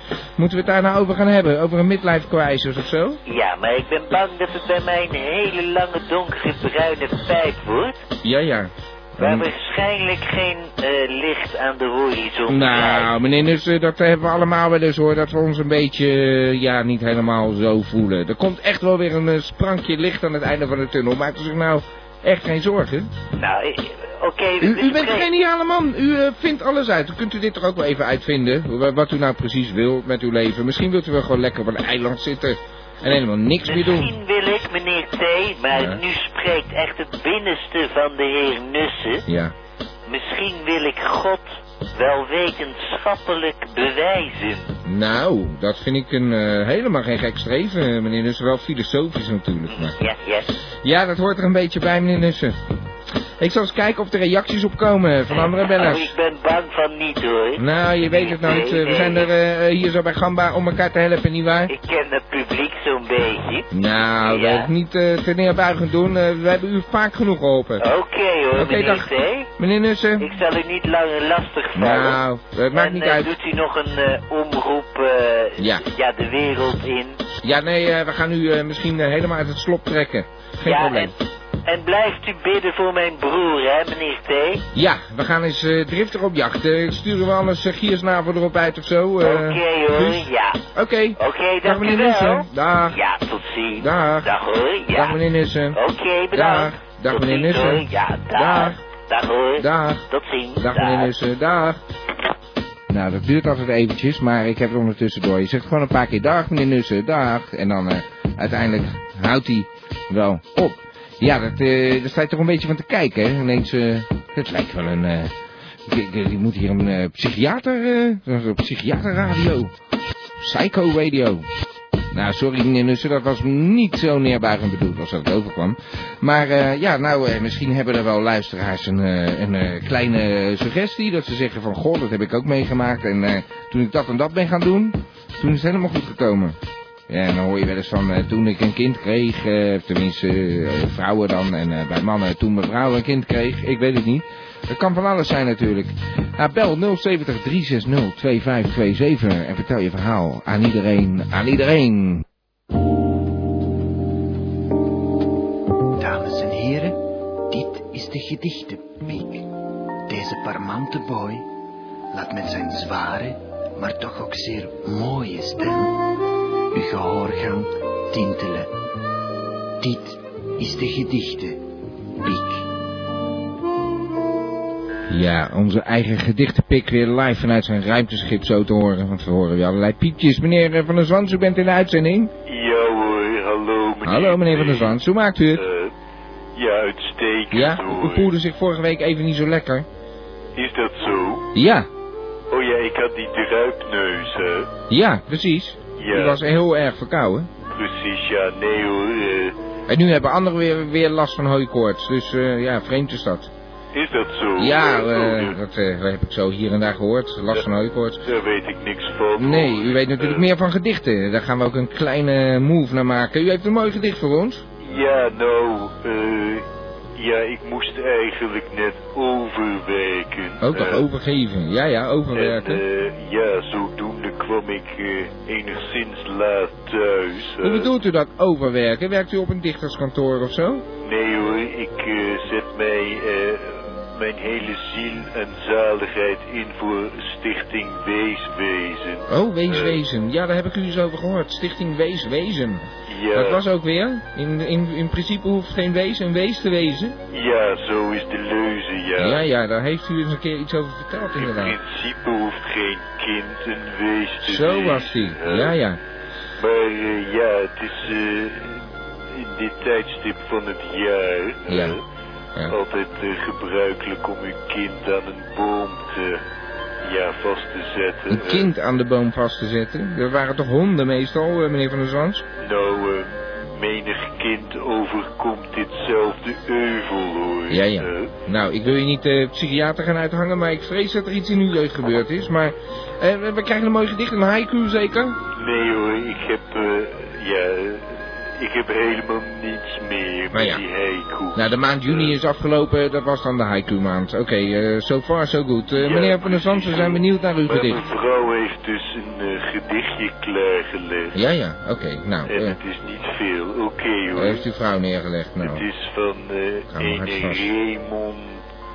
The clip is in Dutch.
moeten we het daar nou over gaan hebben? Over een midlife crisis of zo? Ja, maar ik ben bang dat het bij mij een hele lange donkere bruine pijp wordt. Ja, ja. Waar Ehm, waarschijnlijk geen eh, licht aan de horizon Nou, meneer Nussen, dat hebben we allemaal wel eens hoor. Dat we ons een beetje, eh, ja, niet helemaal zo voelen. Er komt echt wel weer een eh, sprankje licht aan het einde van de tunnel. Maakt u zich nou echt geen zorgen. Nou, eh, oké. we U, u bent bespreken- een geniale man. U eh, vindt alles uit. Kunt u dit toch ook wel even uitvinden? Wa- Wat u nou precies wilt met uw leven. Misschien wilt u wel gewoon lekker op een eiland zitten. En helemaal niks meer doen. Misschien wil ik, meneer T, maar Ja. nu spreekt echt het binnenste van de heer Nussen. Ja. Misschien wil ik God wel wetenschappelijk bewijzen. Nou, dat vind ik een, eh, helemaal geen gek streven, eh, meneer Nussen. Wel filosofisch natuurlijk, maar... Ja, ja. Ja, dat hoort er een beetje bij, meneer Nussen. Ik zal eens kijken of er reacties op komen van andere Oh, bellers. ik ben bang van niet hoor. Nou, je weet het nooit. Eh, We zijn er eh, hier zo bij Gamba om elkaar te helpen, nietwaar? Ik ken het publiek zo'n beetje. Nou, dat niet eh, te neerbuigend doen. Eh, we hebben u vaak genoeg geholpen. Oké hoor, Oké, meneer dag. T. Meneer Nussen. Ik zal u niet langer lastig vallen. Nou, dat maakt en, niet eh, uit. doet u nog een eh, omroep eh, Ja. ja, de wereld in. Ja, nee, eh, we gaan u eh, misschien eh, helemaal uit het slop trekken. Geen ja, probleem. en, en blijft u bidden voor mijn broer, hè, meneer T? Ja, we gaan eens eh, driftig op jacht. Eh, sturen we anders uh, Giersnavel erop uit of zo. eh. Oké hoor, dus- ja. Oké. Oké, Dag dank meneer u wel. Nussen. Dag. Ja, tot ziens. Dag. Dag hoor, ja. Dag meneer Nussen. Oké, bedankt. Dag. Dag Tot meneer ziens, Nussen. hoor. Ja, dag. Dag. Dag hoor. Dag. Tot ziens. Dag meneer Nussen. Dag. Nou, dat duurt altijd eventjes, maar ik heb het ondertussen door. Je zegt gewoon een paar keer dag meneer Nussen, dag. En dan eh, uiteindelijk houdt hij wel op. Ja, dat, eh, daar sta je toch een beetje van te kijken, hè. Ineens, eh, het lijkt wel een... eh, ik- ik- je moet hier een eh, psychiater... eh, zo'n zo'n psychiaterradio. Psycho radio. Nou, sorry meneer Nussen, dat was niet zo neerbuigend bedoeld als dat het overkwam. Maar eh, ja, nou, eh, misschien hebben er wel luisteraars een, eh, een eh, kleine suggestie. Dat ze zeggen van, goh, dat heb ik ook meegemaakt. En eh, toen ik dat en dat ben gaan doen, toen is het helemaal goed gekomen. Ja, en dan hoor je wel eens van, eh, toen ik een kind kreeg, eh, tenminste eh, vrouwen dan, en eh, bij mannen toen mijn vrouw een kind kreeg, ik weet het niet. Dat kan van alles zijn natuurlijk. Nou, bel 070 360 2527 en vertel je verhaal aan iedereen, aan iedereen. Dames en heren, dit is de gedichtenpiek. Deze parmante boy laat met zijn zware, maar toch ook zeer mooie stem uw gehoorgang tintelen. Dit is de gedichtenpiek. Ja, onze eigen gedichtenpik weer live vanuit zijn ruimteschip zo te horen. Want we horen weer allerlei piepjes. Meneer eh, Van der Zwans, u bent in de uitzending. Ja hoor, hallo meneer. Hallo meneer Van der Zwans, hoe maakt u het? Eh, ja, uitstekend Eh, ja, u hoor. poelde zich vorige week even niet zo lekker. Is dat zo? Ja, Oh ja, ik had die druipneus, hè. eh. ja, precies. Ja. U was heel erg verkouden. Precies, ja, nee hoor. eh, En nu hebben anderen weer, weer last van hooikoorts. Dus eh, ja, vreemd is dat. Is dat zo? Ja, eh, Oh, dat eh, heb ik zo hier en daar gehoord. Last van Hooikoorts. daar weet ik niks van. Nee, u weet natuurlijk meer van gedichten. Daar gaan we ook een kleine move naar maken. U heeft een mooi gedicht voor ons. Ja, nou, eh, ja, ik moest eigenlijk net overwijken. Ook toch Eh, Oh, overgeven. Ja, ja, overwerken. En, eh, ja, zodoende kwam ik eh, enigszins laat thuis. Hoe eh. bedoelt u dat, overwerken? Werkt u op een dichterskantoor of zo? Nee hoor, ik eh, zet mij, eh, mijn hele ziel en zaligheid in voor Stichting Weeswezen. Oh, Eh, Weeswezen. Ja, daar heb ik u eens over gehoord. Stichting Weeswezen. Ja. Dat was ook weer. In, in, in principe hoeft geen wees een wees te wezen. Ja, zo is de leuze, ja. ja, daar heeft u eens een keer iets over verteld In inderdaad. principe hoeft geen kind een wees te Zo wezen, was die. hè. Ja, ja. Maar eh, ja, het is eh, in dit tijdstip van het jaar eh, Ja. altijd eh, gebruikelijk om uw kind aan een boom te, ja, vast te zetten. Een kind aan de boom vast te zetten. Er waren toch honden meestal, eh, meneer Van der Zwans? Nou, eh, menig kind overkomt ditzelfde euvel, hoor. Ja, ja. Eh, Nou, ik wil je niet de psychiater gaan uithangen, maar ik vrees dat er iets in uw jeugd gebeurd is. Maar eh, we krijgen een mooi gedicht, een haiku zeker? nee hoor, ik heb, eh, ja, eh, ik heb helemaal niets meer Nou met ja. die heikoe. Nou, de maand juni is afgelopen, dat was dan de haiku maand. Oké, eh, so far so good. Eh, meneer Van der Zwans, we zijn benieuwd naar uw maar gedicht. mijn vrouw heeft dus een eh, gedichtje klaargelegd. Ja, ja, oké. Nou, En eh, het is niet veel, oké hoor. daar heeft uw vrouw neergelegd. Nou. Het is van eh Hou me hard ene vast. Raymond